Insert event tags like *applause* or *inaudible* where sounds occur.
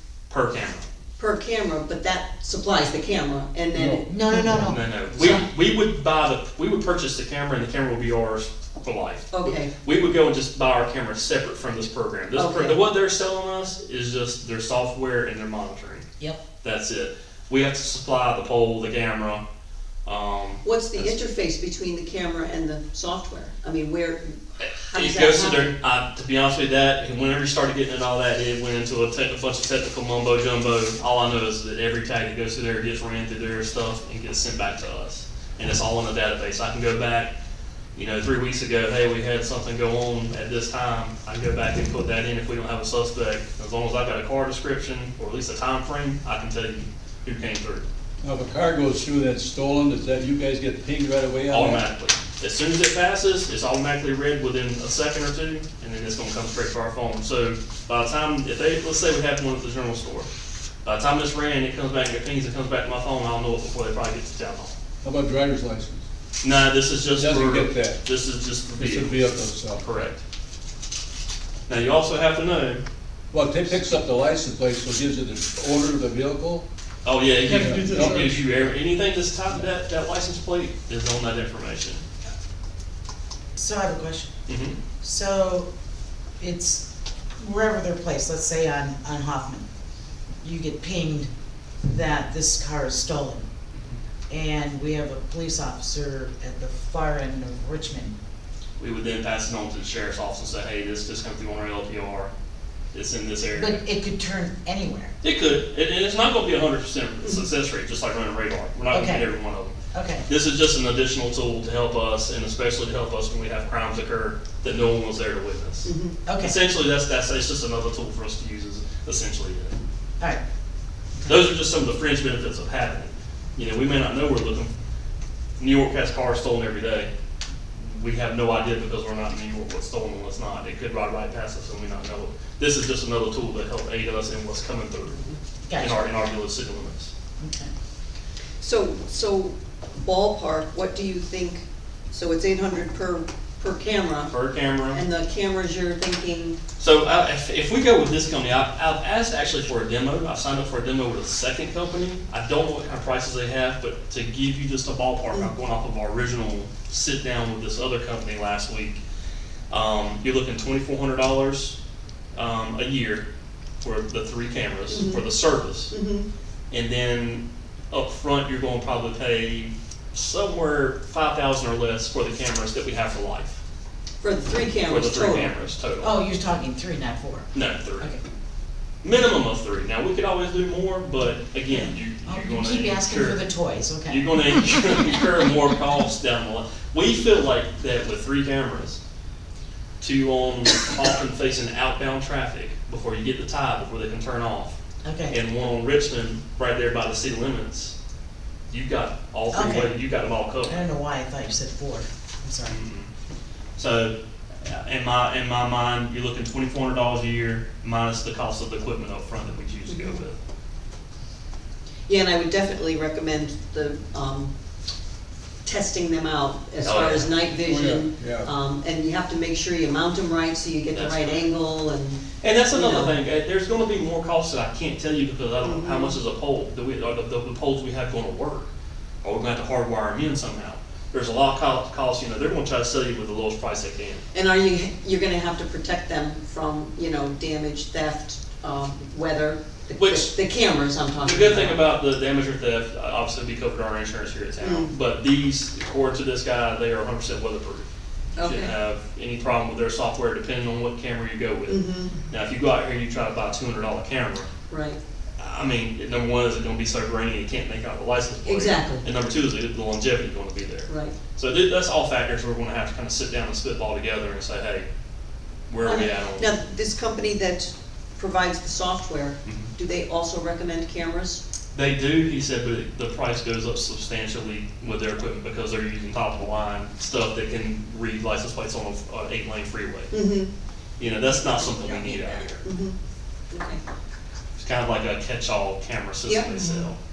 per camera. per camera, but that supplies the camera, and then, No, no, Oh. no, No, no. no, we, we would buy the, we would purchase the camera and the camera would be ours for life. okay, We would go and just buy our camera separate from this program. This, pro- Okay. what they're selling us is just their software and their monitoring. Yep. That's it. We have to supply the pole, the camera, um, what's the That's- interface between the camera and the software? I mean, where, How does It that goes to happen? their, uh, to be honest with you, that, and whenever you started getting into all that, it went into a tech- a bunch of technical mumbo jumbo. All I know is that every tag that goes through there gets ran through their stuff and gets sent back to us. And it's all in the database. I can go back, you know, three weeks ago, hey, we had something go on at this time. I can go back and put that in if we don't have a suspect. As long as I've got a car description or at least a time frame, I can tell you who came through Now, if a car goes through that's stolen, does that, you guys get pinged right away on that? automatically. As soon as it passes, it's automatically read within a second or two, and then it's gonna come straight to our phone. So by the time, if they, let's say we have one at the general store, by the time it's ran, it comes back, it pings, it comes back to my phone, I'll know it before they probably get to town hall. How about driver's license? No, this is just Doesn't for, get that. this is just for It's a vehicles. vehicle, so. Correct. Now, you also have to know, Well, if it picks up the license plate, so it gives you the order of the vehicle, oh yeah, it Yeah. gives- it gives you, every- anything that's tied to that, that license plate is on that information. So I have a question. Mhm. So it's wherever they're placed, let's say on, on Hoffman, you get pinged that this car is stolen. And we have a police officer at the far end of Richmond. We would then pass it on to the sheriff's office and say, hey, this just come through on our LPR, it's in this area. But it could turn anywhere. It could, and, and it's not gonna be a hundred percent success rate, just like running radar, we're not gonna Okay. hit every one of them. Okay, This is just an additional tool to help us, and especially to help us when we have crimes occur that no one was there to witness. mhm, Mm-hmm. okay, all Essentially, that's, that's, it's just another tool for us to use, is essentially it right. those are just some of the fringe benefits of having it. You know, we may not know we're looking, New York has cars stolen every day. We have no idea because we're not in New York what's stolen and what's not. It could ride right past us and we not know it. This is just another tool that help aid us in what's coming through in our, Gotcha. in our village city limits. Okay. so, so ballpark, what do you think, so it's eight hundred per, per camera, Per camera. and the cameras you're thinking, So I, if, if we go with this company, I, I've asked actually for a demo. I've signed up for a demo with a second company. I don't know what kind of prices they have, but to give you just a ballpark, I'm going off of our original sit down with this other company last week. Um, you're looking twenty-four hundred dollars, um, a year for the three Mm-hmm. cameras, for the service. mhm, And then up front, you're going to probably pay somewhere five thousand or less for the cameras that we have for life, for the three for the cameras three total? cameras total. Oh, you're talking three, not four. No, three. Okay. Minimum of three. Now, we could always do more, but again, you, Oh, you're you gonna keep asking for the incur, toys, you're okay. *laughs* gonna incur more costs down the line. We feel like that with three cameras, two on, often facing outbound traffic before you get the tie, before they can turn off, Okay, and one on Richmond, right there by the city limits, you got all three, Okay. wa- you got them all I covered. don't know why I thought you said four, I'm sorry. So, uh, in my, in my mind, you're looking twenty-four hundred dollars a year minus the cost of the equipment up front that we choose to go Mm-hmm. with. Yeah, and I would definitely recommend the, um, testing them out as Oh, far yeah. as night vision. yeah. Um, and you have to make sure you mount them right, so you get the That's right right. angle, and, And that's another No. thing. uh, There's going to be more costs that I can't tell you because I don't know how much is a pole. Do we, are the, the, the poles we have going to work? Are we going to have to hardwire them in somehow? There's a lot of co- costs. You know, they're going to try to sell you with the lowest price they can. and are you, you're gonna have to protect them from, you know, damage, theft, um, weather, the, Which- the cameras I'm talking about. The good thing about the damage or theft, uh, obviously, be covered by our insurance here at town. Mm. But these, according to this guy, they are 100% weatherproof. Okay. Shouldn't have any problem with their software, depending on what camera you go with. Mhm. Now, if you go out here and you try to buy a $200 camera, Right, I mean, number one, is it gonna be so grainy it can't make out the license plate? Exactly. And number two, is it- the longevity gonna be there? right. So th- that's all factors we're gonna have to kinda sit down and spitball together and say, hey, where are we at on? Now, this company that provides the software, Mhm. do they also recommend cameras? They do, he said, but it- the price goes up substantially with their equipment because they're using top of the line stuff that can read license plates on a- an eight lane freeway. Mm-hmm, You know, that's not something we need out here. mm-hmm, okay. It's kind of like a catch-all Yep. camera system they sell.